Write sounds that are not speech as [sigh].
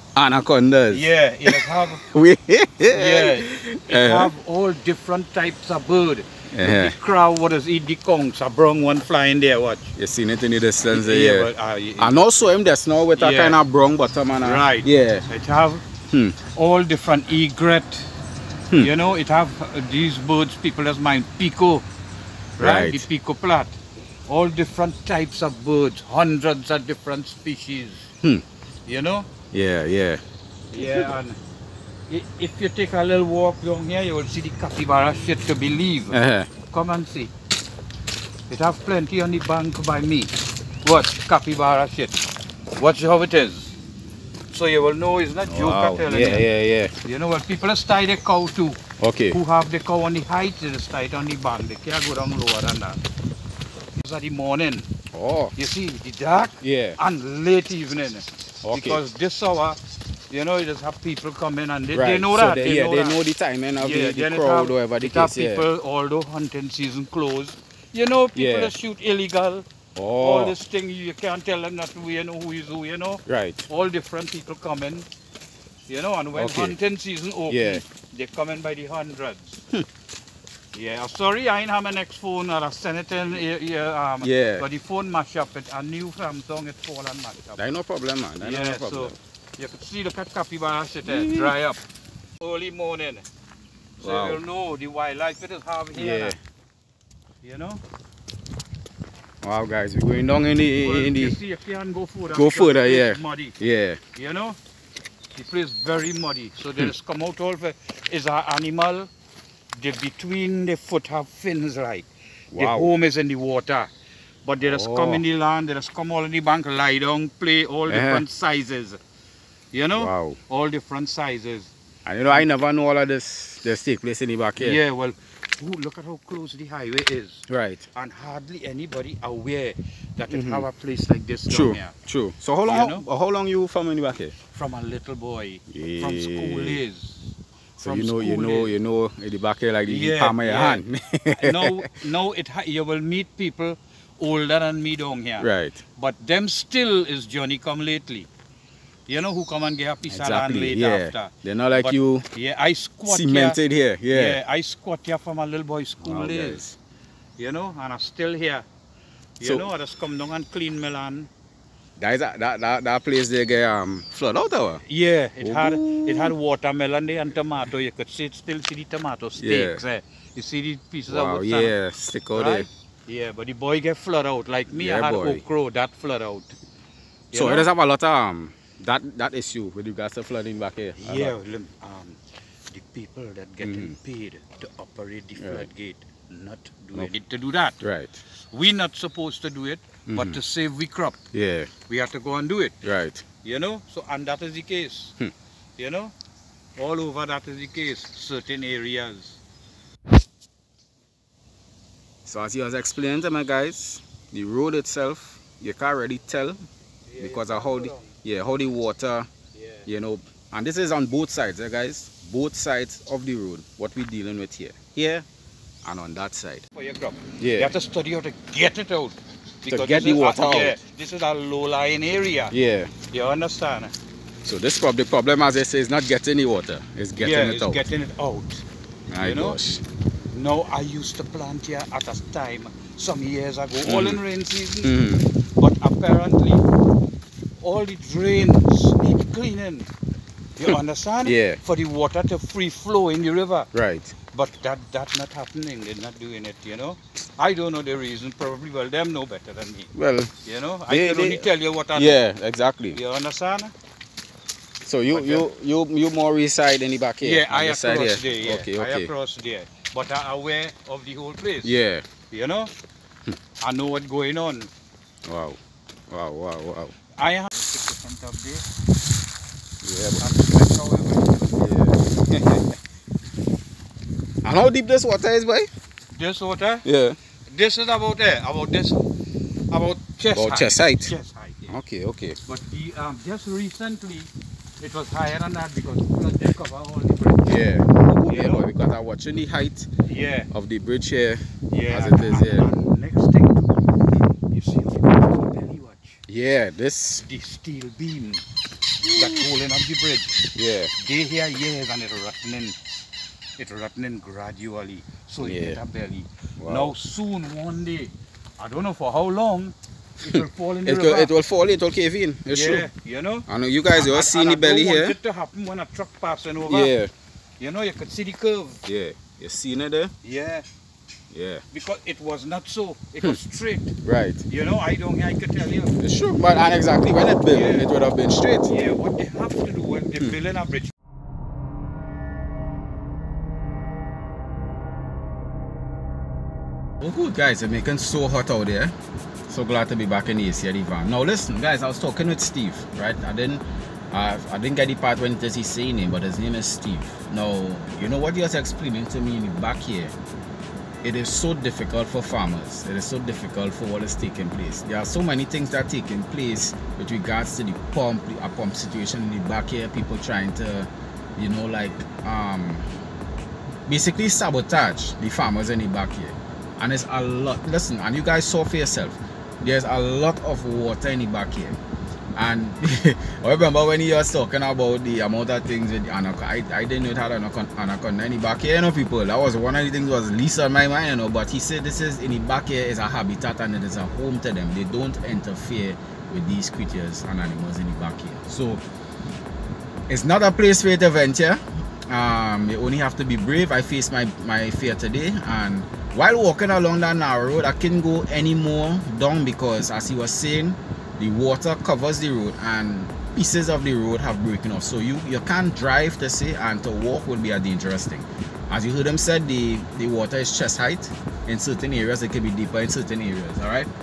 Anacondas. Yeah, it have [laughs] We. [laughs] yeah, it Uh-huh. have all different types of bird. Uh-huh. The crowd what is eat the conch, I brought one flying there, watch. You seen it in the distance Yeah, but, uh, and also him there's now with a Yeah. kind of brown bottom and Right. Yeah. It have Hmm. all different egret. Hmm. You know, it have uh, these birds people just mind pico, right? Right. The picoplat. All different types of birds, hundreds of different species. Hmm. You know? Yeah, yeah. Yeah, and if you take a little walk down here, you will see the capybara shit to believe. Uh-huh. Come and see. It have plenty on the bank by me. What? Capybara shit. Watch how it is. So you will know it's not joke Wow. Telling Yeah, you. yeah, yeah. You know what? People tie their cow too. Okay. Who have the cow on the height, they tie it on the bank. They can't go down lower than that. It's at the morning. Oh. You see, the dark Yeah. and late evening. Okay. Because this hour You know, you just have people come in and they, right. they know so that. They, they yeah, know they that. know the timing of yeah, the, the crowd, have, whatever the case. Yeah. people, although hunting season closed, you know, people Yeah. that shoot illegal, all Oh, this thing, you can't tell them that we know who is who, you know. right. All different people come in, you know, and when Okay. hunting season open, Yeah. they come in by the hundreds. [laughs] yeah, sorry, I ain't have my next phone, or I sent it in, here, um, Yeah. but the phone mash up, it, a new Samsung, it fall and mash up. That ain't no problem, man. That ain't Yeah, no problem. so you can see, at capybara shit there, dry up. Early morning. So Wow. you'll know the wildlife it is have here. Yeah. You know? Wow, guys, we're going down in the, Well, in you the see, you can go further. Go further, yeah. is Muddy. yeah. You know? The place very muddy. So Hmm. there is come out all. Is an animal. The between the foot have fins like. The home is in the water. But they just come Oh. in the land, they just come all in the bank, lie down, play all Uh-huh. different sizes. You know? Wow. All different sizes. And you know, I never know all of this, this take place in the back here. Yeah, well, ooh, look at how close the highway is. Right. And hardly anybody aware that it Mhm. have a place like this True. down here. True. So how long, You know? how long you from in the back here? From a little boy. From school days. So you know, you know, you know, in the back here like the Yeah, palm of your yeah. hand. [laughs] now, [laughs] now it ha- you will meet people older than me down here. Right. But them still is Johnny come lately. You know who come and get a piece of land Exactly. later Yeah. after. They're not like But you Yeah, I squat here. cemented here. Yeah. Yeah, I squat here from a little boy school Wow, days. You know, and I'm still here. You So- know, I just come down and clean my land. That, is a, that, that, that place they get um, flood out of. Yeah, it had it had watermelon there and tomato. You could see still see the tomato stakes there. You see the pieces of Wow, wood yeah, stick out Right? Yeah, but the boy get flood out. Like me, Yeah, I had boy. okra, that flood out. You So know? it does have a lot of um, that, that issue with regards to flooding back here. Yeah, um, the people that getting paid to operate the Mm-hmm. Right. floodgate not doing it to do that. Right. we not supposed to do it, but Mhm. to save we crop, Yeah. we have to go and do it. Right. You know, so and that is the case. Hmm. You know, all over that is the case. Certain areas. So as you was explaining to my guys, the road itself, you can't really tell because of how the yeah holy water Yeah. you know and this is on both sides eh, guys both sides of the road what we're dealing with here here and on that side For your crop. Yeah. You have to study how to get it out. To get this the is a- water out. Yeah, this is a low-lying area. yeah You understand? so this prob the problem as I say is not getting the water it's getting yeah, it it's out getting it out. my you know? gosh Now I used to plant here at a time some years ago, all in rain season. Mhm. But apparently, all the drains need cleaning. You [laughs] understand? Yeah. For the water to free flow in the river. right But that that's not happening. They're not doing it. You know. I don't know the reason. Probably well, them know better than me. well You know. I They- can they- only tell you what I know. yeah exactly You understand? so you But, you you you more reside in the back here Yeah, I across here. there. Yeah. okay I okay across there. But I'm aware of the whole place. yeah You know. Hmm. I know what's going on. wow wow wow wow I have different up there. yeah but- And like however, Yeah. [laughs] and how deep this water is, boy? this water, Yeah. this is about there, about this, about chest About height. chest height. Chest height. yeah. Okay, okay. But the um, just recently, it was higher than that because did cover all the bridge. Yeah. Yeah, boy, because I'm watching the height Yeah. of the bridge here. Yeah. As it is, and, yeah. and next thing, you see the belly watch, Yeah, this. the steel beam that's holding up the bridge. Yeah. They here years and it rotting, it rotting gradually. So Yeah. it get a belly. Wow. Now soon one day, I don't know for how long, it will fall in the It, river. will, it will fall, it will cave in. It's yeah, true. you know. I know you guys, And- seeing and the belly here. it to happen when a truck passing over. Yeah. You know, you could see the curve. Yeah. You seeing it there? Yeah. Yeah. Because it was not so. It Hmm. was straight. Right. You know, I don't I could tell you. It's true. But and exactly when it built, Yeah. it would have been straight. Yeah, what they have to do when Hmm. they're building a bridge. Oh good guys, it's making so hot out there. So glad to be back in the AC the van. Now listen guys, I was talking with Steve, right? I didn't uh, I didn't get the part when does he say name, but his name is Steve. Now, you know what he was explaining to me in the back here it is so difficult for farmers. It is so difficult for what is taking place. There are so many things that are taking place with regards to the pump, a pump situation in the back here. People trying to, you know, like um, basically sabotage the farmers in the back here. And it's a lot. Listen, and you guys saw for yourself. There's a lot of water in the back here. And I [laughs] remember when he was talking about the amount of things with anaconda, I, I didn't know it had anaconda in the back here, you know, people. That was one of the things was least on my mind, you know. But he said this is in the back here is a habitat and it is a home to them. They don't interfere with these creatures and animals in the back here. So it's not a place for you to venture. Um, you only have to be brave. I faced my, my fear today and while walking along that narrow road, I couldn't go any more down because as he was saying, the water covers the road and pieces of the road have broken off. So you you can't drive to say and to walk will be a dangerous thing. As you heard them said the the water is chest height. In certain areas it can be deeper in certain areas all right?